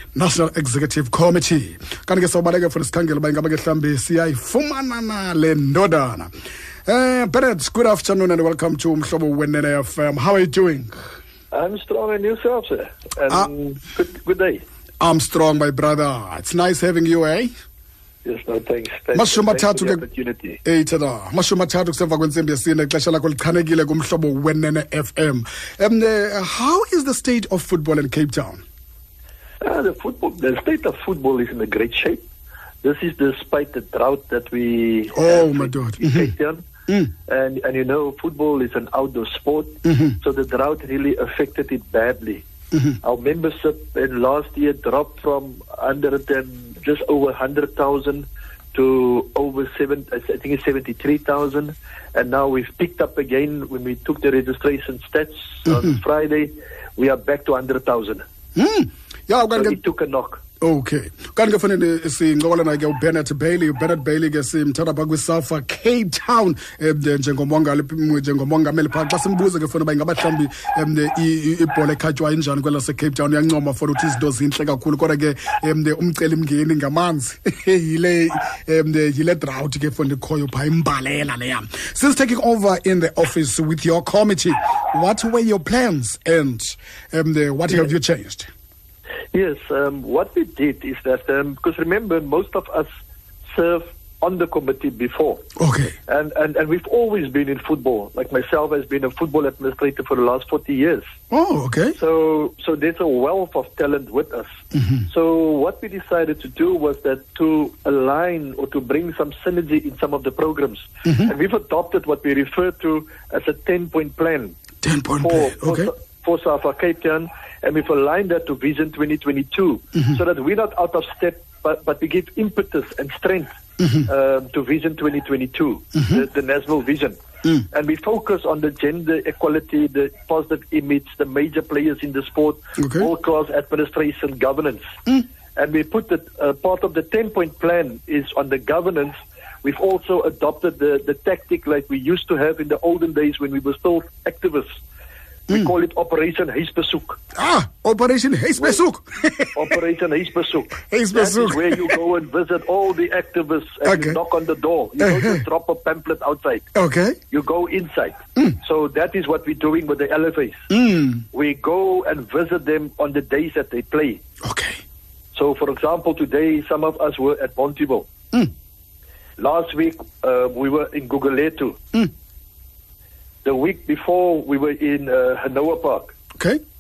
National Executive Committee kanti ke sawubaleke futhi sikhangele uba ingaba ke mhlawumbi siyayifumana na le ndodana Eh Bernard, good afternoon and welcome to Mhlobo Wenene FM. How are you doing? I'm strong and yourself, sir. And Ah. good, good day. I'm strong, my brother. It's nice having you, eh? Yes, no, thanks. thanks Mashumi thanks for athathu the ke opportunity. eyi thena amashumi athathu kusemva kwentsimbi yesine ixesha lakho lichanekile kumhlobo wenene fm um eh, how is the state of football in cape town Ah, the football, the state of football is in a great shape. This is despite the drought that we Oh, have my in- God. in Mhm. Cape Town. Mm. And and you know, football is an outdoor sport, Mhm. so the drought really affected it badly. Mm-hmm. Our membership in last year dropped from under and just over hundred thousand to over seven. I think it's seventy three thousand, and now we've picked up again when we took the registration stats Mm-hmm. on Friday. We are back to hundred thousand. Hmm. ya So kanti it ke took a knock. okay kanti ke fanele sincokola naye ke ubernard bailey ubernard bailey ke simthatha phaa kwisafa cape town um njengomongameli njengomongameli phaa xa simbuze ke funa uba ingaba mhlawumbi um i- i- ibhola ekhatywayo injani kwelasecape town uyancoma fona ukuthi izinto zintle kakhulu kodwa ke um umcelimngeni ngamanzi yile um yile drought ke fona ikhoyo phaa imbalela leya since taking over in the office with your committee what were your plans and um what have you changed Yes, um, what we did is that um, because remember most of us serve on the committee before. okay And, and and we've always been in football. Like myself has been a football administrator for the last forty years. oh okay So so there's a wealth of talent with us. So what we decided to do was that to align or to bring some synergy in some of the programs. And we've adopted what we refer to as a ten point plan 10 point for play. for, Okay. for South Africa, Cape Town, and we've aligned that to Vision 2022 Mm-hmm. so that we're not out of step, but, but we give impetus and strength Mm-hmm. um, to Vision 2022, the, the national vision. Mm. And we focus on the gender equality, the positive image, the major players in the sport, Okay. all class administration, governance. And we put the uh, part of the 10 point plan is on the governance. We've also adopted the, the tactic like we used to have in the olden days when we were still activists. We call it Operation Huisbesoek. Ah, Operation Haste Besuk. Operation Huisbesoek. That Huisbesoek. is where you go and visit all the activists and Okay. you knock on the door. You don't Uh-huh. just drop a pamphlet outside. okay. You go inside. So that is what we're doing with the LFAs. Mm. We go and visit them on the days that they play. Okay. So, for example, today some of us were at Bontebel. Mm. Last week uh, we were in Guguletu. Mm. The week before we were in uh, Hanoa Park. Okay.